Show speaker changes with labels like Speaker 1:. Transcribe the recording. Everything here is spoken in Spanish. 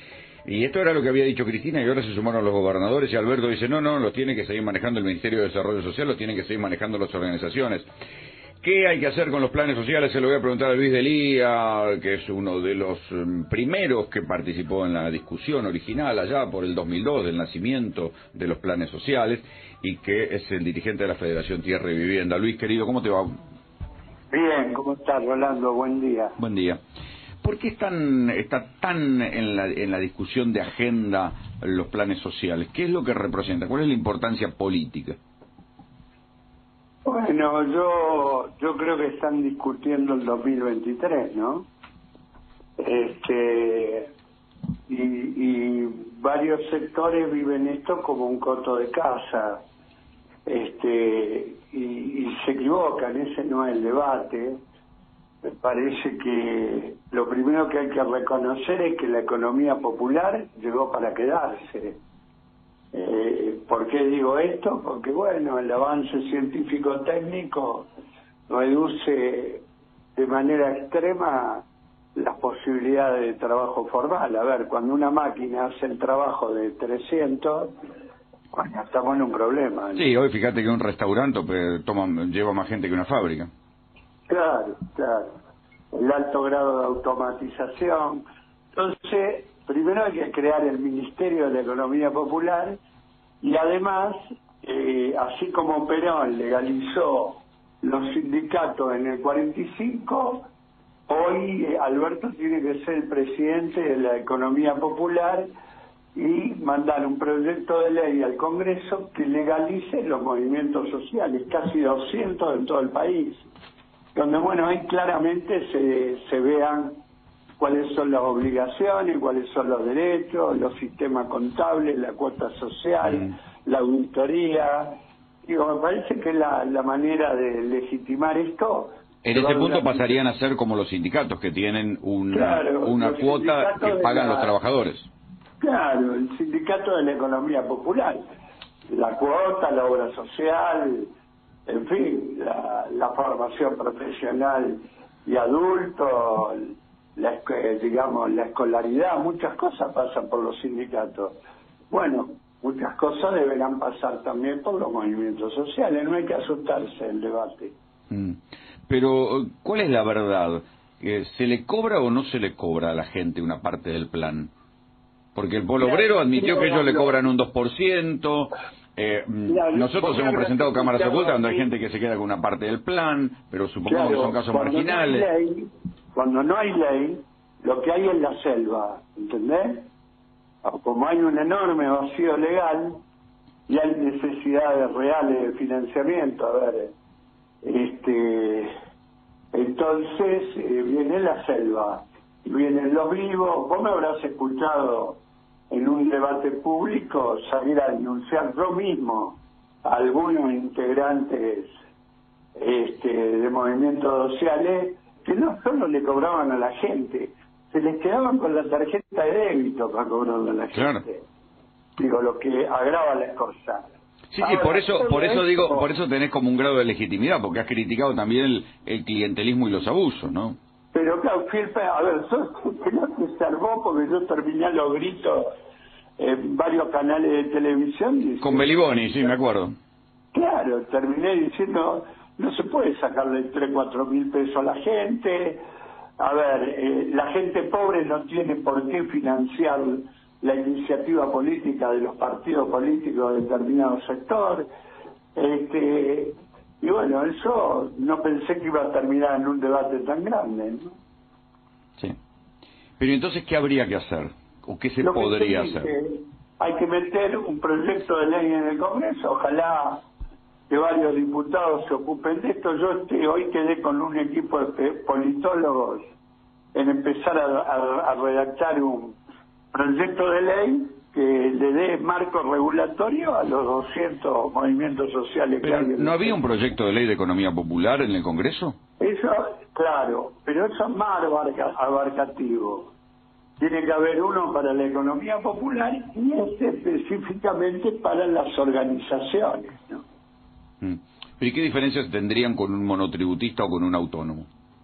Speaker 1: Y esto era lo que había dicho Cristina y ahora se sumaron los gobernadores y Alberto dice, no, no, lo tiene que seguir manejando el Ministerio de Desarrollo Social, lo tienen que seguir manejando las organizaciones. ¿Qué hay que hacer con los planes sociales? Se lo voy a preguntar a Luis Delía, que es uno de los mm, primeros que participó en la discusión original allá por el 2002 del nacimiento de los planes sociales y que es el dirigente de la Federación Tierra y Vivienda. Luis, querido, ¿cómo te va?
Speaker 2: Bien, ¿cómo estás, Rolando? Buen día.
Speaker 1: Buen día. ¿Por qué están, está tan en la, en la discusión de agenda los planes sociales? ¿Qué es lo que representa? ¿Cuál es la importancia política?
Speaker 2: Bueno, yo yo creo que están discutiendo el 2023, ¿no? Este y, y varios sectores viven esto como un coto de casa, este y, y se equivocan, ese no es el debate. Me parece que lo primero que hay que reconocer es que la economía popular llegó para quedarse ¿Por qué digo esto? Porque, bueno, el avance científico-técnico reduce de manera extrema las posibilidades de trabajo formal. A ver, cuando una máquina hace el trabajo de 300, bueno, estamos en un problema.
Speaker 1: Sí, hoy fíjate que un restaurante toma, lleva más gente que una fábrica.
Speaker 2: Claro, claro. El alto grado de automatización. Entonces, primero hay que crear el Ministerio de la Economía Popular y además, eh, así como Perón legalizó los sindicatos en el 45, hoy eh, Alberto tiene que ser el presidente de la economía popular y mandar un proyecto de ley al Congreso que legalice los movimientos sociales, casi 200 en todo el país, donde, bueno, ahí claramente se, se vean cuáles son las obligaciones, cuáles son los derechos, los sistemas contables, la cuota social, mm. la auditoría. Digo, me parece que la, la manera de legitimar esto...
Speaker 1: En ese punto pasarían a ser como los sindicatos, que tienen una, una cuota que pagan los trabajadores.
Speaker 2: Claro, el sindicato de la economía popular. La cuota, la obra social, en fin, la, la formación profesional y adulto, la, digamos, la escolaridad, muchas cosas pasan por los sindicatos. Bueno, muchas cosas deberán pasar también por los movimientos sociales, no hay que asustarse el debate.
Speaker 1: Mm. Pero, ¿cuál es la verdad? ¿Se le cobra o no se le cobra a la gente una parte del plan? Porque el Polo Obrero admitió que ellos le cobran un 2%. Eh, mm, nosotros hemos presentado cámaras ocultas donde hay gente que se queda con una parte del plan, pero supongamos que son casos marginales
Speaker 2: cuando no hay ley, lo que hay es la selva, ¿entendés? Como hay un enorme vacío legal y hay necesidades reales de financiamiento, a ver, este, entonces eh, viene la selva y vienen los vivos. Vos me habrás escuchado en un debate público salir a denunciar yo mismo a algunos integrantes este, de movimientos sociales que no solo le cobraban a la gente, se les quedaban con la tarjeta de débito para cobrarle a la gente. Digo, lo que agrava las cosas.
Speaker 1: Sí, sí, por eso, por eso digo, por eso tenés como un grado de legitimidad, porque has criticado también el, clientelismo y los abusos, ¿no?
Speaker 2: Pero claro, a ver, sos que no te salvó porque yo terminé los gritos en varios canales de televisión.
Speaker 1: Con Beliboni, sí, me acuerdo.
Speaker 2: Claro, terminé diciendo, no se puede sacarle 3, 4 mil pesos a la gente. A ver, eh, la gente pobre no tiene por qué financiar la iniciativa política de los partidos políticos de determinado sector. Este, y bueno, eso no pensé que iba a terminar en un debate tan grande. ¿no?
Speaker 1: Sí. Pero entonces, ¿qué habría que hacer? ¿O qué se podría hacer?
Speaker 2: Hay que meter un proyecto de ley en el Congreso, ojalá que varios diputados se ocupen de esto. Yo este, hoy quedé con un equipo de politólogos en empezar a, redactar un proyecto de ley que le dé marco regulatorio a los 200 movimientos sociales
Speaker 1: que hay. ¿No había un proyecto de ley de economía popular en el Congreso?
Speaker 2: Eso, claro, pero eso es más abarcativo. tiene que haber uno para la economía popular y este específicamente para las organizaciones. ¿no?
Speaker 1: Mm. ¿Y qué diferencias tendrían con un monotributista o con un autónomo?